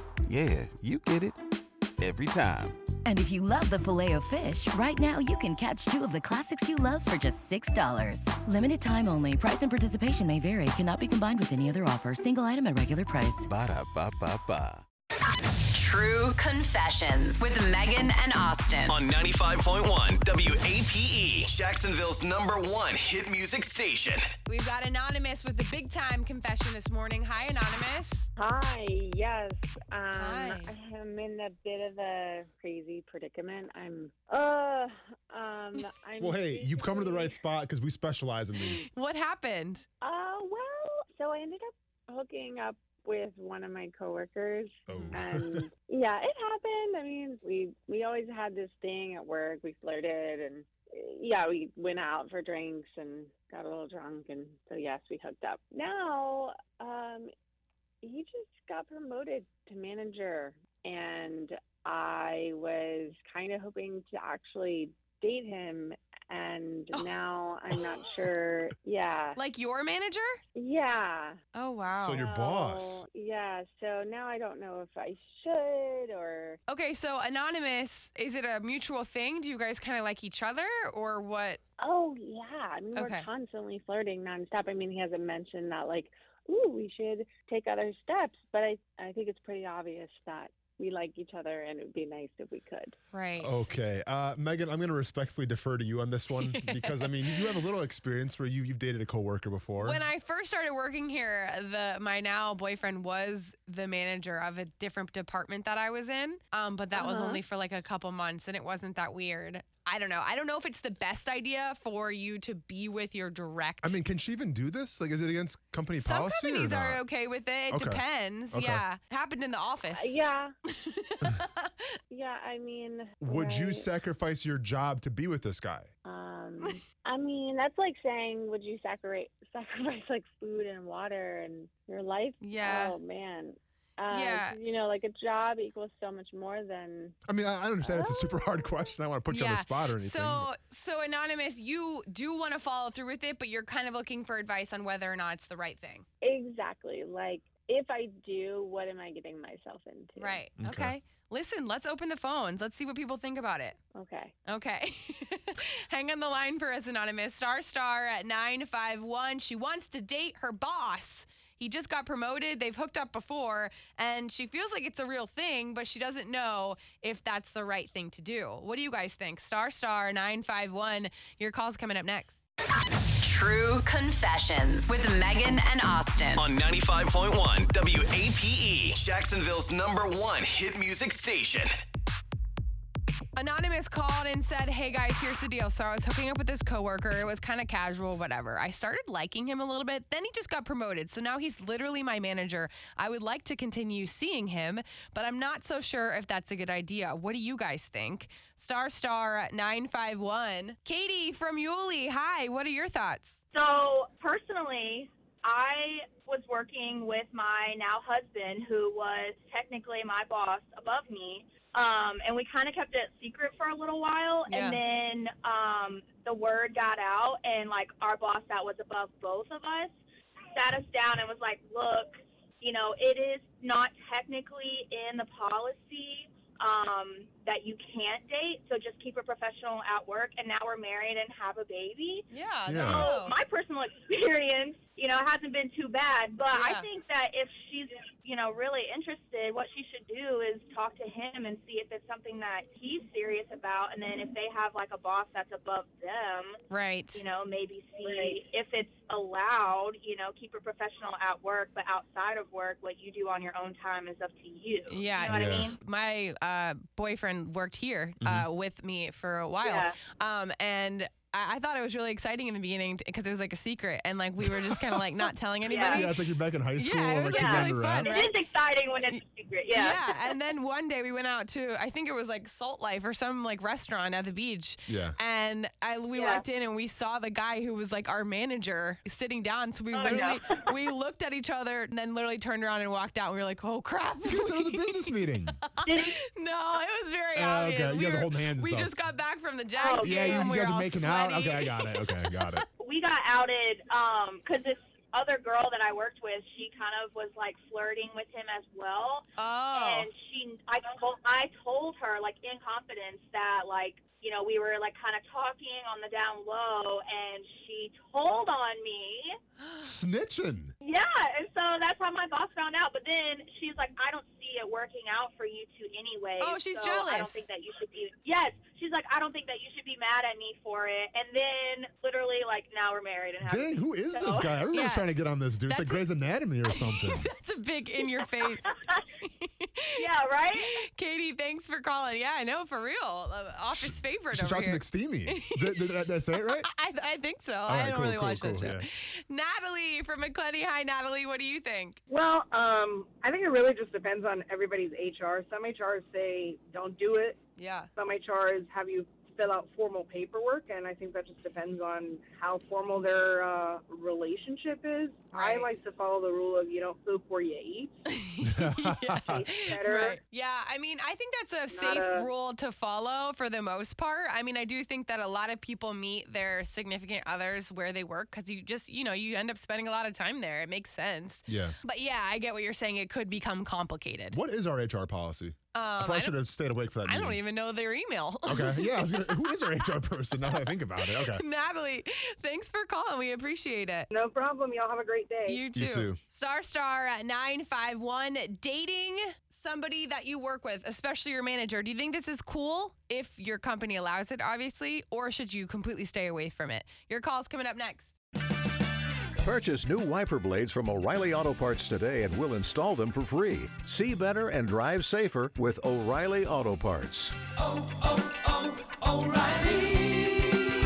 Yeah, you get it. Every time. And if you love the filet of fish, right now you can catch two of the classics you love for just $6. Limited time only. Price and participation may vary. Cannot be combined with any other offer. Single item at regular price. Ba-da-ba-ba-ba. True Confessions with Megan and Austin. on 95.1 WAPE, E, Jacksonville's number one hit music station. We've got Anonymous with the big time confession this morning. Hi, Anonymous. Hi, yes. Um, Hi. I'm in a bit of a crazy predicament. I'm, uh, um, I'm. Well, hey, you've come to the right basically- spot because we specialize in these. What happened? Uh, well, so I ended up hooking up with one of my coworkers. Oh. And yeah, it happened. I mean, we we always had this thing at work. We flirted and uh, yeah, we went out for drinks and got a little drunk and so yes, we hooked up. Now, um he just got promoted to manager and I was kind of hoping to actually date him and Oh. now I'm not sure. Yeah. Like your manager? Yeah. Oh, wow. So you're- Your boss. So, Yeah. So now I don't know if I should or okay, so Anonymous, is it a mutual thing? Do you guys kind of like each other or what? oh yeah. I mean Okay. we're constantly flirting nonstop. I mean he hasn't mentioned that like, ooh, we should take other steps, but I I think it's pretty obvious that we like each other and it would be nice if we could. Right. Okay, uh, Megan, I'm going to respectfully defer to you on this one because I mean, you have a little experience where you you've dated a coworker before. When I first started working here, the my now boyfriend was the manager of a different department that I was in. Um, but that was Uh-huh. only for like a couple months, and it wasn't that weird. I don't know. I don't know if it's the best idea for you to be with your direct. I mean, can she even do this? Like, is it against company some policy companies or are not? okay with it. It Okay. depends. Okay. Yeah, it happened in the office. Uh, yeah. yeah, I mean Would you right. sacrifice your job to be with this guy? um I mean that's like saying would you sacrifice sacrifice like food and water and your life Yeah. Oh man. Uh, Yeah. 'cause, You know, like a job equals so much more than. I mean, I, I understand it's a super hard question. I want to put you on Oh. Yeah. the spot or anything. but- So, so anonymous, you do want to follow through with it, but you're kind of looking for advice on whether or not it's the right thing. Exactly. Like if I do, what am I getting myself into? Right. Okay. okay. Listen, let's open the phones. Let's see what people think about it. Okay. Okay. Hang on the line for us, Anonymous. Star Star at 951. She wants to date her boss. He just got promoted. They've hooked up before, and she feels like it's a real thing, but she doesn't know if that's the right thing to do. What do you guys think? Star Star 951. Your call's coming up next. True Confessions with Megan and Austin. On 95.1 WAPE, E, Jacksonville's number one hit music station. Anonymous called and said, Hey guys, here's the deal. So I was hooking up with this coworker. It was kind of casual, whatever. I started liking him a little bit. Then he just got promoted. So now he's literally my manager. I would like to continue seeing him, but I'm not so sure if that's a good idea. What do you guys think? Star Star 951. Katie from Yulee. Hi, what are your thoughts? So personally, I was working with my now husband, who was technically my boss above me, um, and we kind of kept it secret for a little while, Yeah. and then um, the word got out, and like our boss that was above both of us sat us down and was like, "Look, you know, it is not technically in the policy." Um, that you can't date, so just keep it professional at work. And now we're married and have a baby. Yeah, there Yeah. you So my personal experience, you know, hasn't been too bad. But Yeah. I think that if she's, you know, really interested, what she should do is talk to him and see if it's something that he's serious about. And then if they have like a boss that's above them, Right. you know, maybe see if it's allowed. You know, keep it professional at work, but outside of work, what you do on your own time is up to you. Yeah. you know what Yeah. I mean. my uh, boyfriend worked here uh, with me for a while, Yeah. um, and I-, I thought it was really exciting in the beginning because it was like a secret, and like we were just kind of like not telling anybody. yeah, it's like you're back in high school. it and was, like, like, keep it really under fun, wraps. It Right. is exciting when it's a secret. and then one day we went out to I think it was like Salt Life or some like restaurant at the beach. Yeah. And I we Yeah. walked in and we saw the guy who was like our manager sitting down. So we Oh, no. literally we looked at each other and then literally turned around and walked out. And we were like, oh crap. You guys said it was a business meeting. Did he? No, it was very Oh, obvious. okay. You We guys are were- holding hands and We stuff. just got back from the Jags Oh, game. yeah, you, we you guys were are all making sweaty. out. Okay, I got it. Okay, got it. we got outed because this other girl that I worked with, she kind of was like flirting with him as well, Oh, and she, I told, I told her like in confidence that like you know we were like kind of talking on the down low, and she told on me. Snitching. Yeah, and so that's how my boss found out. But then she's like, I don't see it working out for you two anyway. Oh, she's so I don't jealous. think that you should be. Yes, she's like, I don't think that you should be mad at me for it. And then literally, like, now we're married and happy. Dang, who is this So- guy? Everyone's Yeah. trying to get on this dude. it's That's like Grey's Anatomy or something. that's a big in your face. Yeah, right. Katie, thanks for calling. Yeah, I know, for real. Uh, Office favorite Shout over out to here. McSteamy. did, did, did I say it right? I, I think so. All I right, don't cool, really cool, watch that cool, show. yeah. Natalie from McClenny. Hi, Natalie. What do you think? Well, um, I think it really just depends on everybody's HR. Some HRs say don't do it. Yeah. Some HRs have you fill out formal paperwork, and I think that just depends on how formal their uh, relationship is. Right. I like to follow the rule of you don't poop where you eat. yeah. better. Right. Yeah, I mean, I think that's a Not safe a- rule to follow for the most part. I mean, I do think that a lot of people meet their significant others where they work because you just, you know, you end up spending a lot of time there. It makes sense. Yeah. But yeah, I get what you're saying. It could become complicated. What is our HR policy? I Um, probably I, should don't, have stayed awake for that. I don't meeting. even know their email. Okay. Yeah. I was gonna, who is our HR person? Now that I think about it. Okay. Natalie, thanks for calling. We appreciate it. No problem. Y'all have a great day. You too. You too. Star Star at 951 dating somebody that you work with, especially your manager. Do you think this is cool if your company allows it obviously, or should you completely stay away from it? Your call's coming up next. Purchase new wiper blades from O'Reilly Auto Parts today and we'll install them for free. See better and drive safer with O'Reilly Auto Parts. oh, oh,